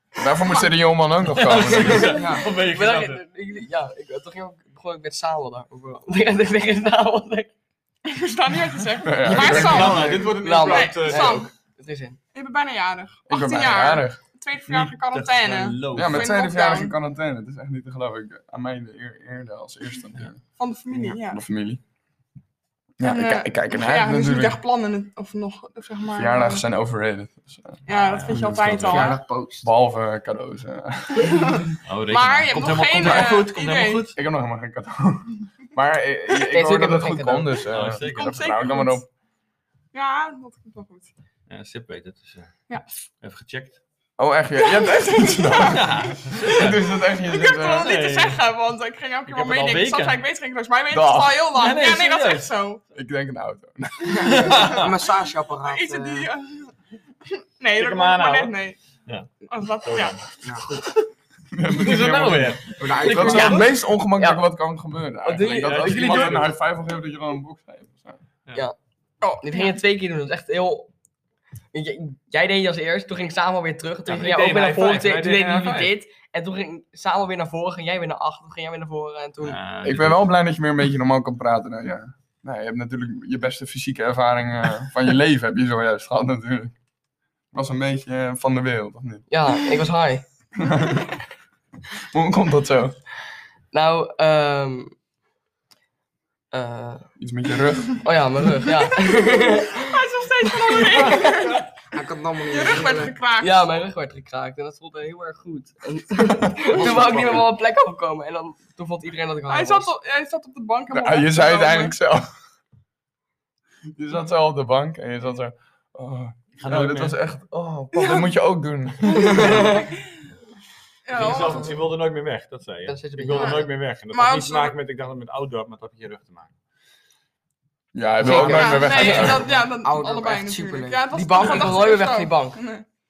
Daarvoor moest er die jongeman ook nog komen. Ja. Of ben je Ik ben gezellig? dan- ik- ja, ik, toen ging ik, begon ik met Saal daarover. Tegen Saal. Ik versta Dus niet wat je zegt. Ja, Maar ik Sam, Nou, dit wordt een Nou, nee, eh, Sam, Het is in. je bent bijna jarig. Ik 18 ben bijna jaar. jarig. Tweede verjaardag in Niet eh, te quarantaine. geloven. Ja, Voor mijn een tweede lockdown. verjaardag in quarantaine. Dat is echt niet te geloven. Ik, aan mij de eer, eerde als eerste natuurlijk. Van de familie, ja. Van de familie. Ja, En, ik, eh, ik kijk ernaar Ja, uit dus eh, niet natuurlijk. echt plannen of nog, of zeg maar... Verjaardagen zijn overrated. Dus, eh, Ja, dat vind je Ja, altijd al. dat hè? Verjaardag post. behalve eh, cadeaus. eh. Oh, reken Maar je hebt komt nog helemaal, geen, komt helemaal eh, goed, komt helemaal idee. goed. ik heb nog helemaal geen cadeau. Maar eh, ik, ik, Deze hoor dat week heb het ik goed geen kon, dus eh Ja, Oh, zeker. dat Komt vertrouw zeker ik dan maar goed. op. Ja, dat komt wel goed. Ja, Sip weet het. Dus, eh, Ja. Even gecheckt. Oh, echt? Je, je hebt echt iets nodig. Ja, Het is dat echt niet. Ik heb het al eh, niet te nee. zeggen, want ik ging elke keer Ik wel heb het al meedenken. Soms weken. zei ik weet geen maar weet het Dag. al heel lang. Nee, nee, ja, nee, dat is serieus. echt zo. ik denk een auto. Een massageapparaat. Iets in eh, die... eh, nee, dat hem komt maar net aanhouden. nee. Ja. Als dat, ja. wat is er nou weer? door de uit- Dat is wel Ja. het meest ongemakkelijk Ja. wat kan gebeuren. eigenlijk. jullie- Dat ja, als jullie iemand doen een high five wil geven, dat je dan een box geeft. of zo. Oh, Dit ging je twee keer doen. Dat is echt heel... J- Jij deed het als eerst, toen ging Samuel weer terug. Toen Ja, ging ik jij ook deed weer naar een high voren, five, toen toen wij deed deden een hij dit. En toen ging Samuel weer naar voren, ging jij weer naar achter, toen ging jij weer naar voren. En toen... Ja, Ik ben wel blij dat je weer een beetje normaal kan praten. Nou, ja. nou, je hebt natuurlijk je beste fysieke ervaring eh, van je leven, heb je zojuist gehad natuurlijk. Was een beetje eh, van de wereld, of niet? Ja, ik was high. Hoe komt dat zo? Nou, ehm... eh, Iets met je rug. oh ja, mijn rug, ja. Hij is nog steeds van onder de ring. Hij kan het allemaal niet Je rug werd meer. gekraakt. Ja, mijn rug werd gekraakt en dat voelde heel erg goed. En toen wou ik niet meer op mijn plek opkomen en dan, toen vond iedereen dat ik high Hij was. zat, op, hij zat op de bank. helemaal Nou, je zei het weggenomen. eigenlijk zelf. Je zat zo op de bank en je zat zo. Oh, ga nou, nooit dit meer. was echt. Oh, pap, dat moet je ook doen. Ik Ja, ging hoor. zelf, want je wilde nooit meer weg, dat zei je. Dat is het Ik wilde Ja. nooit meer weg. En dat Maar had niet als- te maken met, ik dacht dat het met oudorp, maar dat had met je rug te maken. Ja, hij wil ook Zeker. nooit Ja, meer weg. nee, dat, ja, dan Ouder, allebei echt natuurlijk. superleuk. Ja, het was Die bank, dat ik dacht wil nooit eerst weer weg, die ook. bank. Nee.